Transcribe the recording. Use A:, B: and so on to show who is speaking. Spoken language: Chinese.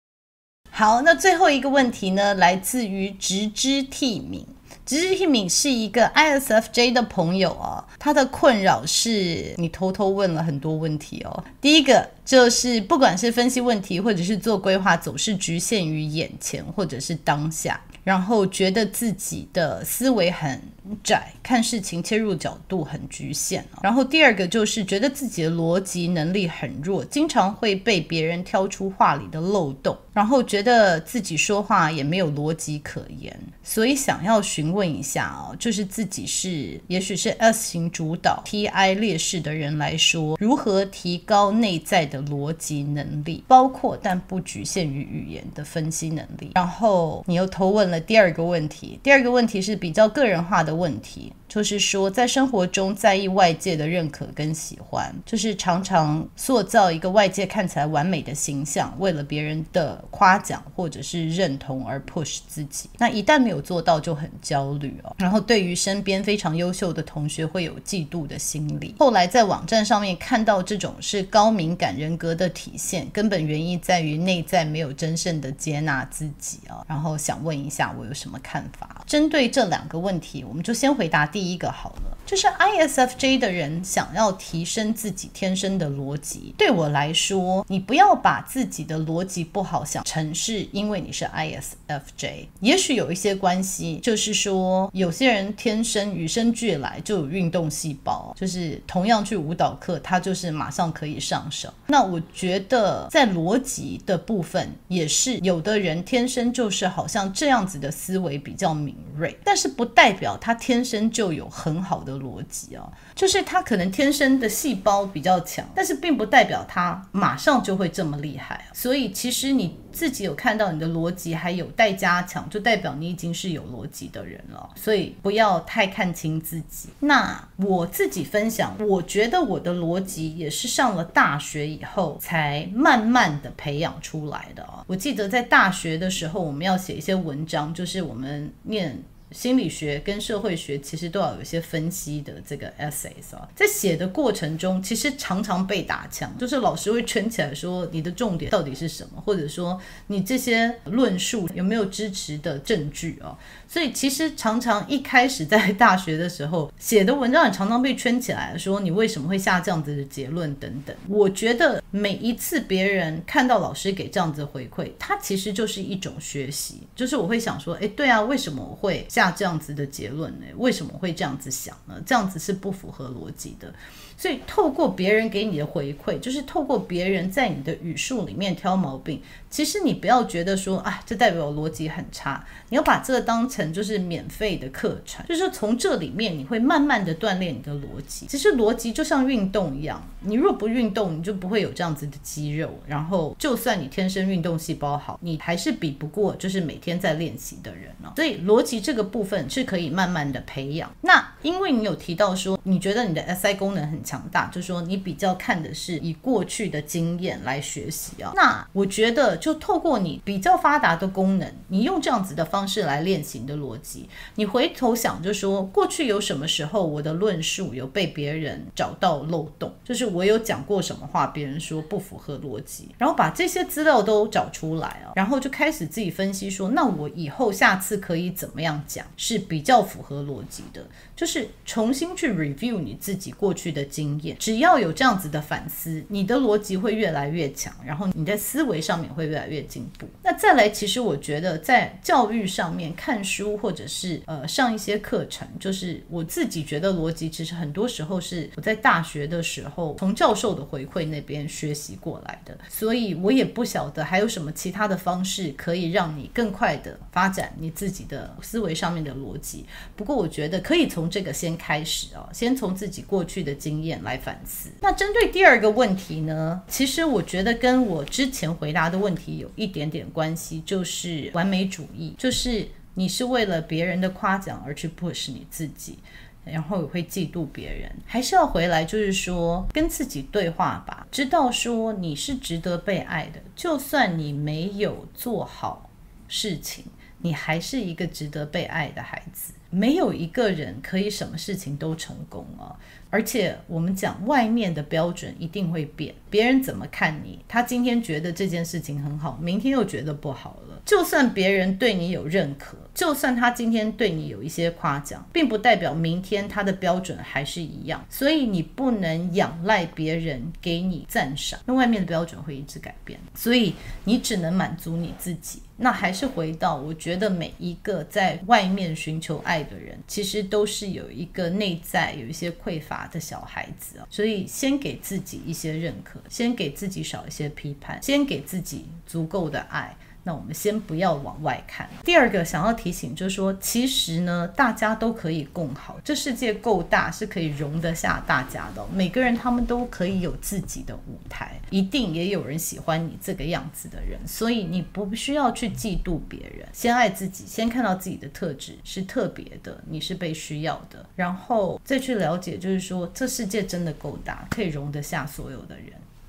A: 好，那最后一个问题呢，来自于直之替敏。直至一名是一个 ISFJ 的朋友哦，他的困扰是你偷偷问了很多问题哦。第一个就是不管是分析问题或者是做规划，总是局限于眼前或者是当下，然后觉得自己的思维很窄，看事情切入角度很局限。然后第二个就是觉得自己的逻辑能力很弱，经常会被别人挑出话里的漏洞，然后觉得自己说话也没有逻辑可言，所以想要询问一下哦，就是自己是也许是 S 型主导 TI 劣势的人来说，如何提高内在的逻辑能力，包括但不局限于语言的分析能力。然后你又偷问了第二个问题，第二个问题是比较个人化的问题。就是说，在生活中在意外界的认可跟喜欢，就是常常塑造一个外界看起来完美的形象，为了别人的夸奖或者是认同而 push 自己。那一旦没有做到，就很焦虑哦。然后对于身边非常优秀的同学，会有嫉妒的心理。后来在网站上面看到这种是高敏感人格的体现，根本原因在于内在没有真正的接纳自己啊。然后想问一下，我有什么看法？针对这两个问题，我们就先回答。第一个好了，就是 ISFJ 的人想要提升自己天生的逻辑。对我来说，你不要把自己的逻辑不好想成是因为你是 ISFJ，也许有一些关系，就是说有些人天生与生俱来就有运动细胞，就是同样去舞蹈课，他就是马上可以上手。那我觉得在逻辑的部分，也是有的人天生就是好像这样子的思维比较敏锐，但是不代表他天生就。就有很好的逻辑啊，就是他可能天生的细胞比较强，但是并不代表他马上就会这么厉害。所以其实你自己有看到你的逻辑还有待加强，就代表你已经是有逻辑的人了。所以不要太看轻自己。那我自己分享，我觉得我的逻辑也是上了大学以后才慢慢的培养出来的啊。我记得在大学的时候，我们要写一些文章，就是我们念。心理学跟社会学其实都要有一些分析的这个 essay 啊，在写的过程中，其实常常被打枪，就是老师会圈起来说你的重点到底是什么，或者说你这些论述有没有支持的证据啊？所以其实常常一开始在大学的时候写的文章也常常被圈起来，说你为什么会下这样子的结论等等。我觉得每一次别人看到老师给这样子的回馈，它其实就是一种学习，就是我会想说，诶，对啊，为什么我会？下这样子的结论呢？为什么会这样子想呢？这样子是不符合逻辑的。所以透过别人给你的回馈，就是透过别人在你的语数里面挑毛病。其实你不要觉得说啊，这代表逻辑很差。你要把这个当成就是免费的课程，就是从这里面你会慢慢的锻炼你的逻辑。其实逻辑就像运动一样，你若不运动，你就不会有这样子的肌肉。然后就算你天生运动细胞好，你还是比不过就是每天在练习的人呢。所以逻辑这个部分是可以慢慢的培养。那因为你有提到说，你觉得你的 SI 功能很强大，就说你比较看的是以过去的经验来学习啊。那我觉得就透过你比较发达的功能，你用这样子的方式来练习你的逻辑，你回头想就说，过去有什么时候我的论述有被别人找到漏洞，就是我有讲过什么话，别人说不符合逻辑，然后把这些资料都找出来啊，然后就开始自己分析说，那我以后下次可以怎么样讲？是比较符合逻辑的，就是重新去 review 你自己过去的经验。只要有这样子的反思，你的逻辑会越来越强，然后你在思维上面会越来越进步。那再来，其实我觉得在教育上面看书或者是呃上一些课程，就是我自己觉得逻辑其实很多时候是我在大学的时候从教授的回馈那边学习过来的，所以我也不晓得还有什么其他的方式可以让你更快的发展你自己的思维上上面的逻辑，不过我觉得可以从这个先开始哦，先从自己过去的经验来反思。那针对第二个问题呢，其实我觉得跟我之前回答的问题有一点点关系，就是完美主义，就是你是为了别人的夸奖而去 push 你自己，然后也会嫉妒别人，还是要回来就是说跟自己对话吧，知道说你是值得被爱的，就算你没有做好事情。你还是一个值得被爱的孩子，没有一个人可以什么事情都成功啊。而且我们讲外面的标准一定会变，别人怎么看你，他今天觉得这件事情很好，明天又觉得不好了。就算别人对你有认可，就算他今天对你有一些夸奖，并不代表明天他的标准还是一样。所以你不能仰赖别人给你赞赏，那外面的标准会一直改变。所以你只能满足你自己。那还是回到，我觉得每一个在外面寻求爱的人，其实都是有一个内在有一些匮乏的小孩子啊。所以先给自己一些认可，先给自己少一些批判，先给自己足够的爱。那我们先不要往外看。第二个想要提醒就是说，其实呢，大家都可以共好。这世界够大，是可以容得下大家的。每个人他们都可以有自己的舞台，一定也有人喜欢你这个样子的人。所以你不需要去嫉妒别人，先爱自己，先看到自己的特质是特别的，你是被需要的，然后再去了解，就是说这世界真的够大，可以容得下所有的人。